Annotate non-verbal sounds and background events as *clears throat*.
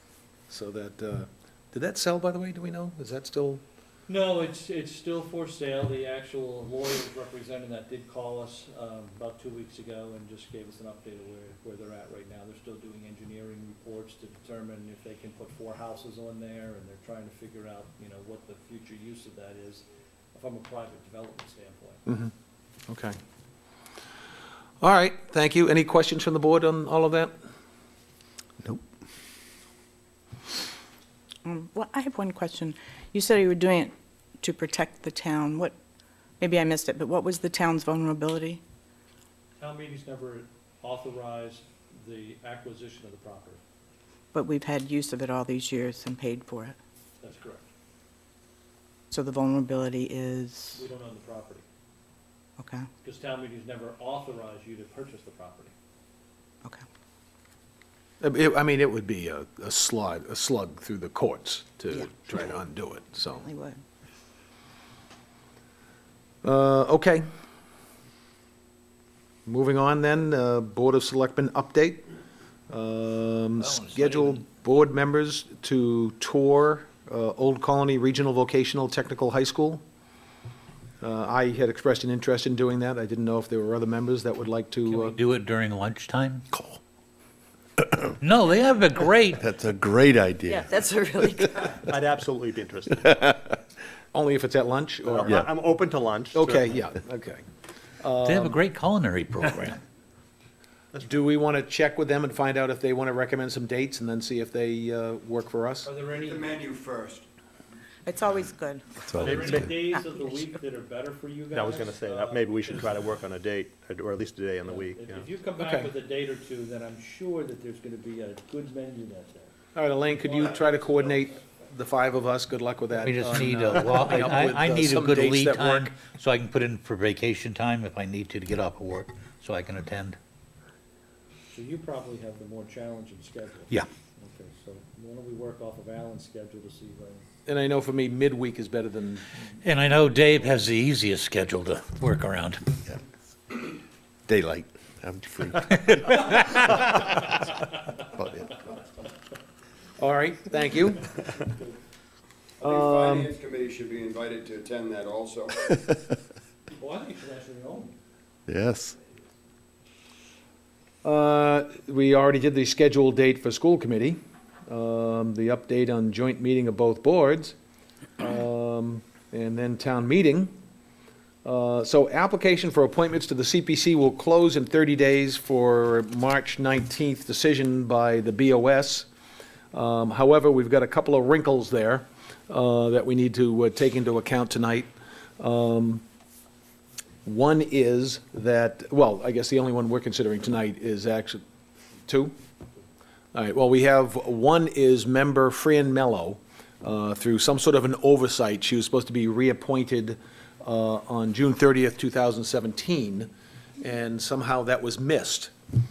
So that, uh, did that sell, by the way, do we know? Is that still? No, it's, it's still for sale. The actual lawyers representing that did call us um, about two weeks ago and just gave us an update of where, where they're at right now. They're still doing engineering reports to determine if they can put four houses on there, and they're trying to figure out, you know, what the future use of that is from a private development standpoint. Okay. All right, thank you. Any questions from the board on all of that? Nope. Um, Well, I have one question. You said you were doing it to protect the town. What, maybe I missed it, but what was the town's vulnerability? Town meetings never authorized the acquisition of the property. But we've had use of it all these years and paid for it. That's correct. So the vulnerability We is, don't own the property, okay, because town meetings never authorized you to purchase the property. okay. I mean, I mean, it would be a a slog, a slug through the courts Yeah. to try to undo it, so. Certainly would. Uh, Okay. Moving on then, uh, Board of Selectmen update. Um, not Schedule even- board members to tour uh, Old Colony Regional Vocational Technical High School. Uh, I had expressed an interest in doing that. I didn't know if there were other members that would like Can to. we uh, do it during lunchtime? *clears throat* No, they have a great, That's a great idea. that's a *laughs* really good. I'd absolutely be interested. Only if it's at lunch or? I- I'm open to lunch. Okay, certainly. yeah, okay. they Um, have a great culinary program. Do we want to check with them and find out if they want to recommend some dates and then see if they uh, work for us? Are there any? The menu first. It's always good. That's all Are there it's any good. days of the week that are better for you guys? uh, I was going to say, that maybe we should try to work on a date, or at least a day in the week, If yeah. if you come Okay. back with a date or two, then I'm sure that there's going to be a good menu that day. All right, Elaine, could you try to coordinate the five of us? Good luck with *laughs* that. We just on, need uh, *laughs* a law, I, coming up with, I- I uh, need a some good dates lead that work. time, so I can put in for vacation time if I need to, to get off of work, so I can attend. So you probably have the more challenging schedule. Yeah. Okay, so why don't we work off of Alan's schedule to see when, And I know for me, midweek is better than, And I know Dave has the easiest schedule to work around. Daylight. I'm free. About it. all right, thank you. I think Finance Committee should be invited to attend that also. oh, I think you should actually own. Yes. Uh, We already did the scheduled date for school committee, um, the update on joint meeting of both boards, um, and then town meeting. Uh, So application for appointments to the CPC will close in 30 days for March 19th decision by the BOS. Um, However, we've got a couple of wrinkles there uh, that we need to uh, take into account tonight. One is that, well, I guess the only one we're considering tonight is actually, two? All right, well, we have, one is member Fran Mello, uh, through some sort of an oversight. She was supposed to be reappointed uh, on June 30th, 2017, and somehow that was missed.